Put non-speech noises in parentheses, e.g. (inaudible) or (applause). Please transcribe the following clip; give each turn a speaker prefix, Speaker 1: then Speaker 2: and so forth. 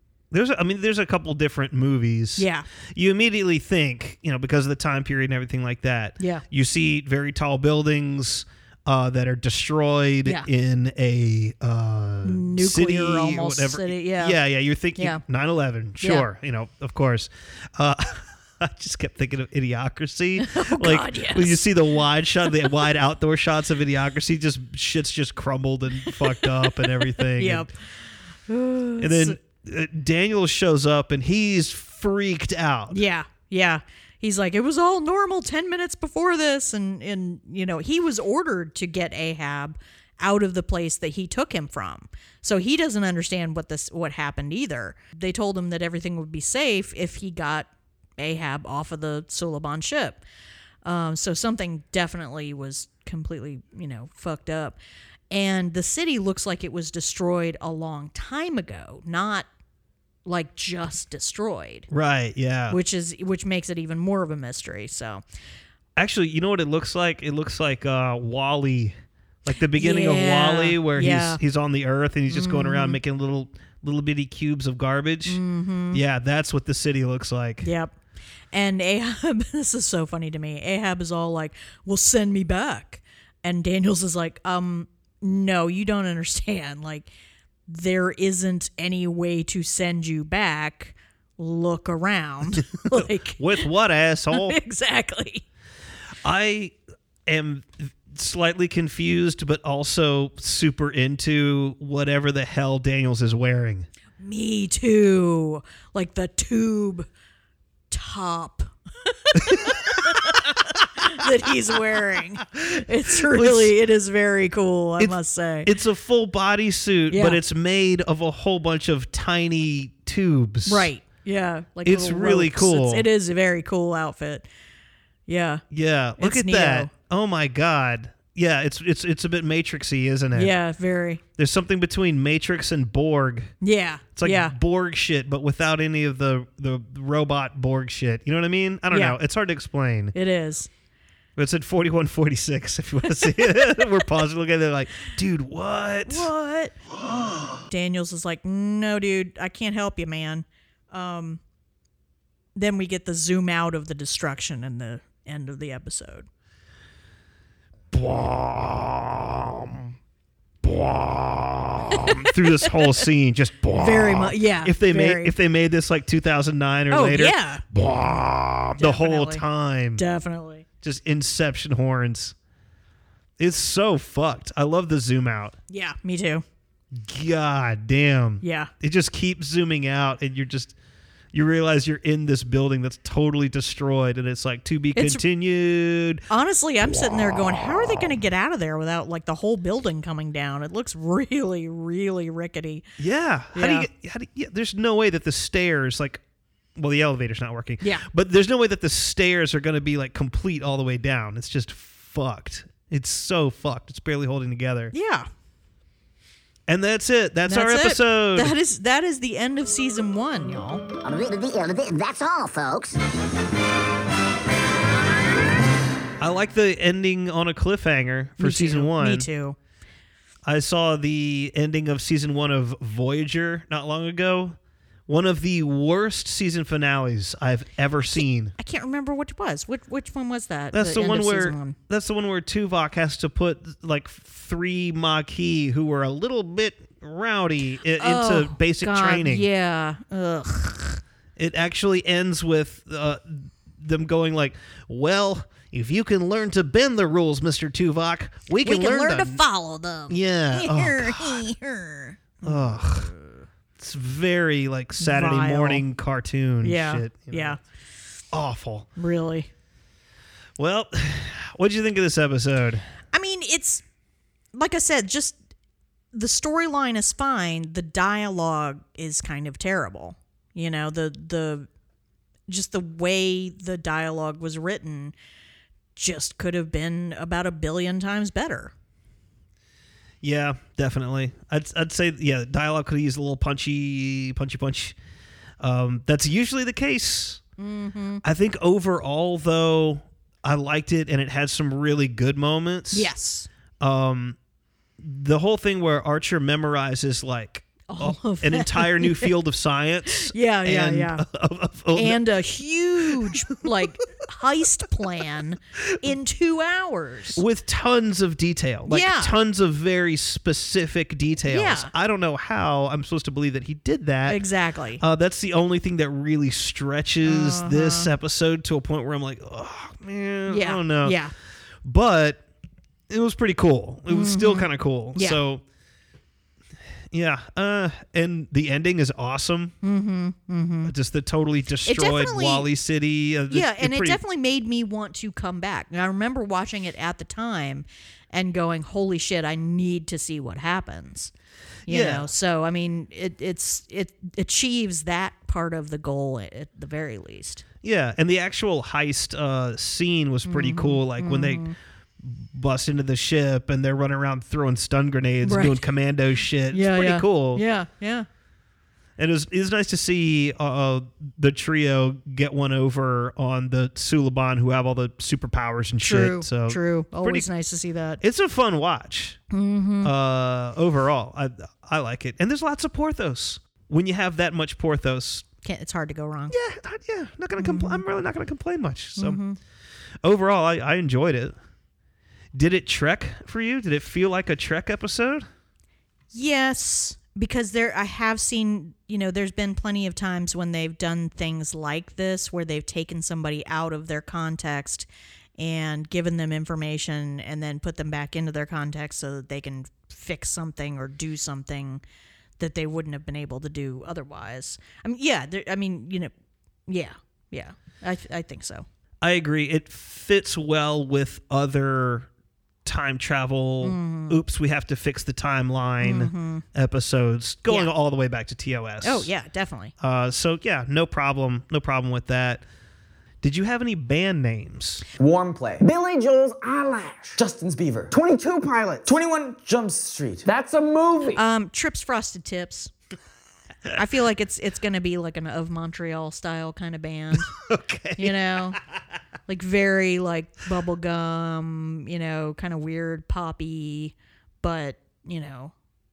Speaker 1: there's a, I mean there's a couple different movies.
Speaker 2: Yeah.
Speaker 1: You immediately think, you know, because of the time period and everything like that.
Speaker 2: Yeah.
Speaker 1: You see very tall buildings uh, that are destroyed
Speaker 2: Yeah.
Speaker 1: in a uh,
Speaker 2: Nuclear
Speaker 1: city or
Speaker 2: almost
Speaker 1: whatever.
Speaker 2: city, yeah.
Speaker 1: yeah, yeah. You're thinking
Speaker 2: Yeah.
Speaker 1: 9/11,
Speaker 2: Yeah.
Speaker 1: sure, you know, of course. Uh, (laughs) I just kept thinking
Speaker 2: (laughs)
Speaker 1: of Idiocracy. like
Speaker 2: Oh, God, yes.
Speaker 1: when you see the wide shot, the wide outdoor shots of Idiocracy, just shit's just crumbled and fucked up and everything.
Speaker 2: (laughs)
Speaker 1: And-
Speaker 2: yep.
Speaker 1: and then uh, Daniel shows up and he's freaked out.
Speaker 2: Yeah, yeah. He's like, it was all normal ten minutes before this, and and you know he was ordered to get Ahab out of the place that he took him from. So he doesn't understand what this what happened either. They told him that everything would be safe if he got Ahab off of the Suliban ship. Um, so something definitely was completely you know fucked up, and the city looks like it was destroyed a long time ago, not like just destroyed
Speaker 1: Right,
Speaker 2: (laughs)
Speaker 1: yeah.
Speaker 2: which is which makes it even more of a mystery. So
Speaker 1: actually, you know what it looks like? It looks like uh Wally like the beginning
Speaker 2: Yeah,
Speaker 1: of Wally where
Speaker 2: yeah. Mm-hmm.
Speaker 1: he's he's on the earth and he's just going around making little little bitty cubes of garbage.
Speaker 2: Mm-hmm.
Speaker 1: Yeah, that's what the city looks like.
Speaker 2: yep. And Ahab, (laughs) this is so funny to me. Ahab is all like, "Well, send me back," and Daniels is like, "Um, no, you don't understand. Like, there isn't any way to send you back. Look around, (laughs) like."
Speaker 1: With what
Speaker 2: (laughs)
Speaker 1: asshole?
Speaker 2: exactly.
Speaker 1: I am slightly confused but also super into whatever the hell Daniels is wearing.
Speaker 2: Me too. Like the tube top (laughs) that he's wearing. It's really, it is very cool, I
Speaker 1: it's-
Speaker 2: must say.
Speaker 1: It's a full body suit,
Speaker 2: Yeah.
Speaker 1: but it's made of a whole bunch of tiny tubes.
Speaker 2: right. Yeah. Like
Speaker 1: It's
Speaker 2: little
Speaker 1: really
Speaker 2: ropes.
Speaker 1: cool.
Speaker 2: It's, it is a very cool outfit. Yeah.
Speaker 1: Yeah. Look
Speaker 2: It's
Speaker 1: at
Speaker 2: Neo.
Speaker 1: that. Oh my god. Yeah, it's it's it's a bit matrixy, isn't it?
Speaker 2: Yeah. Very.
Speaker 1: There's something between Matrix and Borg.
Speaker 2: Yeah.
Speaker 1: It's like
Speaker 2: yeah.
Speaker 1: Borg shit, but without any of the the robot Borg shit. You know what I mean? I don't
Speaker 2: Yeah.
Speaker 1: know. It's hard to explain.
Speaker 2: It is.
Speaker 1: It's at 4146 if you want to see
Speaker 2: (laughs)
Speaker 1: it. (laughs) We're pausing looking at it like, dude, what?
Speaker 2: What? Daniels is like, no, dude, I can't help you, man. Um, then we get the zoom out of the destruction in the end of the episode.
Speaker 1: Blom. Blom. (laughs) Through this whole scene, just blom.
Speaker 2: Very mu- yeah,
Speaker 1: If they
Speaker 2: very.
Speaker 1: made if they made this like 2009 or
Speaker 2: Oh,
Speaker 1: later,
Speaker 2: yeah.
Speaker 1: blom, the whole
Speaker 2: Definitely.
Speaker 1: time,
Speaker 2: Definitely.
Speaker 1: just Inception horns. It's so fucked. I love the zoom out.
Speaker 2: Yeah, me too.
Speaker 1: God damn.
Speaker 2: Yeah.
Speaker 1: It just keeps zooming out, and you're just you realize you're in this building that's totally destroyed, and it's like to be
Speaker 2: It's-
Speaker 1: continued.
Speaker 2: Honestly, I'm sitting there going, how are they going to get out of there without like the whole building coming down? It looks really, really rickety.
Speaker 1: Yeah. How do
Speaker 2: Yeah.
Speaker 1: you get, how do you, yeah, there's no way that the stairs like well the elevator's not working.
Speaker 2: Yeah.
Speaker 1: But there's no way that the stairs are going to be like complete all the way down. It's just fucked. It's so fucked. It's barely holding together.
Speaker 2: Yeah.
Speaker 1: And that's it. That's, our
Speaker 2: it.
Speaker 1: episode.
Speaker 2: That is that is the end of season one, y'all.
Speaker 3: uh, That's all, folks.
Speaker 1: I like the ending on a cliffhanger for
Speaker 2: Me
Speaker 1: season
Speaker 2: too.
Speaker 1: 1.
Speaker 2: Me too.
Speaker 1: I saw the ending of season one of Voyager not long ago. One of the worst season finales I've ever seen.
Speaker 2: I can't remember which was. Which which one was that?
Speaker 1: That's the,
Speaker 2: end
Speaker 1: one
Speaker 2: of
Speaker 1: where
Speaker 2: season one?
Speaker 1: that's the one where Tuvok has to put like three Maquis who were a little bit rowdy i-
Speaker 2: Oh,
Speaker 1: into basic
Speaker 2: God,
Speaker 1: training.
Speaker 2: Yeah. Uh, Ugh.
Speaker 1: It actually ends with uh, them going like, "Well, if you can learn to bend the rules, Mister Tuvok, we can, learn, to."
Speaker 2: follow them.
Speaker 1: Yeah.
Speaker 2: (laughs)
Speaker 1: Oh,
Speaker 2: Here, here.
Speaker 1: Ugh. It's very like Saturday
Speaker 2: Vile.
Speaker 1: morning cartoon
Speaker 2: Yeah.
Speaker 1: shit. you know?
Speaker 2: Yeah.
Speaker 1: Awful.
Speaker 2: Really.
Speaker 1: Well, (sighs) what'd you think of this episode?
Speaker 2: I mean, it's like I said, just the storyline is fine. The dialogue is kind of terrible. You know, the the just the way the dialogue was written just could have been about a billion times better.
Speaker 1: Yeah, definitely. I'd, I'd say yeah, dialogue could use a little punchy, punchy punch. Um, that's usually the case.
Speaker 2: Mm-hmm.
Speaker 1: I think overall though, I liked it and it had some really good moments.
Speaker 2: Yes.
Speaker 1: Um, the whole thing where Archer memorizes like
Speaker 2: All
Speaker 1: a-
Speaker 2: of
Speaker 1: an
Speaker 2: that.
Speaker 1: entire new field of science.
Speaker 2: (laughs) Yeah, yeah,
Speaker 1: and-
Speaker 2: yeah.
Speaker 1: (laughs) of- of- of-
Speaker 2: and a huge like heist plan in 2 hours.
Speaker 1: with tons of detail, like
Speaker 2: Yeah.
Speaker 1: tons of very specific details.
Speaker 2: Yeah.
Speaker 1: I don't know how I'm supposed to believe that he did that.
Speaker 2: Exactly.
Speaker 1: Uh, that's the only thing that really stretches
Speaker 2: Uh-huh.
Speaker 1: this episode to a point where I'm like, oh man,
Speaker 2: Yeah,
Speaker 1: I don't know.
Speaker 2: yeah.
Speaker 1: But it was pretty cool. It was still kind of cool.
Speaker 2: Mm-hmm. Yeah.
Speaker 1: So yeah, uh, and the ending is awesome.
Speaker 2: Mhm. Mhm.
Speaker 1: Just the totally destroyed
Speaker 2: definitely-
Speaker 1: Wally City. Uh,
Speaker 2: yeah,
Speaker 1: it's
Speaker 2: and
Speaker 1: pretty-
Speaker 2: it definitely made me want to come back. And I remember watching it at the time and going, "Holy shit, I need to see what happens." You
Speaker 1: Yeah.
Speaker 2: know, so I mean, it it's it achieves that part of the goal at, at the very least.
Speaker 1: Yeah, and the actual heist uh, scene was pretty
Speaker 2: Mm-hmm.
Speaker 1: cool. Like when they bust into the ship and they're running around throwing stun grenades,
Speaker 2: Right.
Speaker 1: doing commando shit. it's pretty cool.
Speaker 2: Yeah, yeah.
Speaker 1: and it was, it was nice to see uh, the trio get one over on the Suliban who have all the superpowers and
Speaker 2: True.
Speaker 1: shit. So
Speaker 2: true.
Speaker 1: pretty-
Speaker 2: Always nice to see that.
Speaker 1: It's a fun watch.
Speaker 2: Mhm.
Speaker 1: Uh, overall, I I like it, and there's lots of Porthos. When you have that much Porthos,
Speaker 2: Can't, it's hard to go wrong.
Speaker 1: Yeah, "Eh, yeah. Not gonna compl- I'm really not gonna complain much. So
Speaker 2: Mhm.
Speaker 1: overall, I, I enjoyed it. Did it trek for you? Did it feel like a trek episode?
Speaker 2: Yes, because there I have seen, you know, there's been plenty of times when they've done things like this where they've taken somebody out of their context and given them information and then put them back into their context so that they can fix something or do something that they wouldn't have been able to do otherwise. I mean, yeah, there, I mean, you know, yeah, yeah. I I think so.
Speaker 1: I agree. It fits well with other time travel. Oops, we have to fix the timeline
Speaker 2: Mhm.
Speaker 1: episodes going
Speaker 2: Yeah.
Speaker 1: all the way back to TOS.
Speaker 2: Oh, yeah, definitely.
Speaker 1: Uh, so yeah, no problem, no problem with that. Did you have any band names?
Speaker 4: Warm play. Billy Joel's eyelash. Justin's beaver. 22 pilots. 21 Jump Street. That's a movie.
Speaker 2: Um, trips frosted tips. I feel like it's it's gonna be like an of Montreal style kind of band.
Speaker 1: (laughs) okay.
Speaker 2: You know, (laughs) like very like bubblegum, you know, kind of weird poppy, but you know,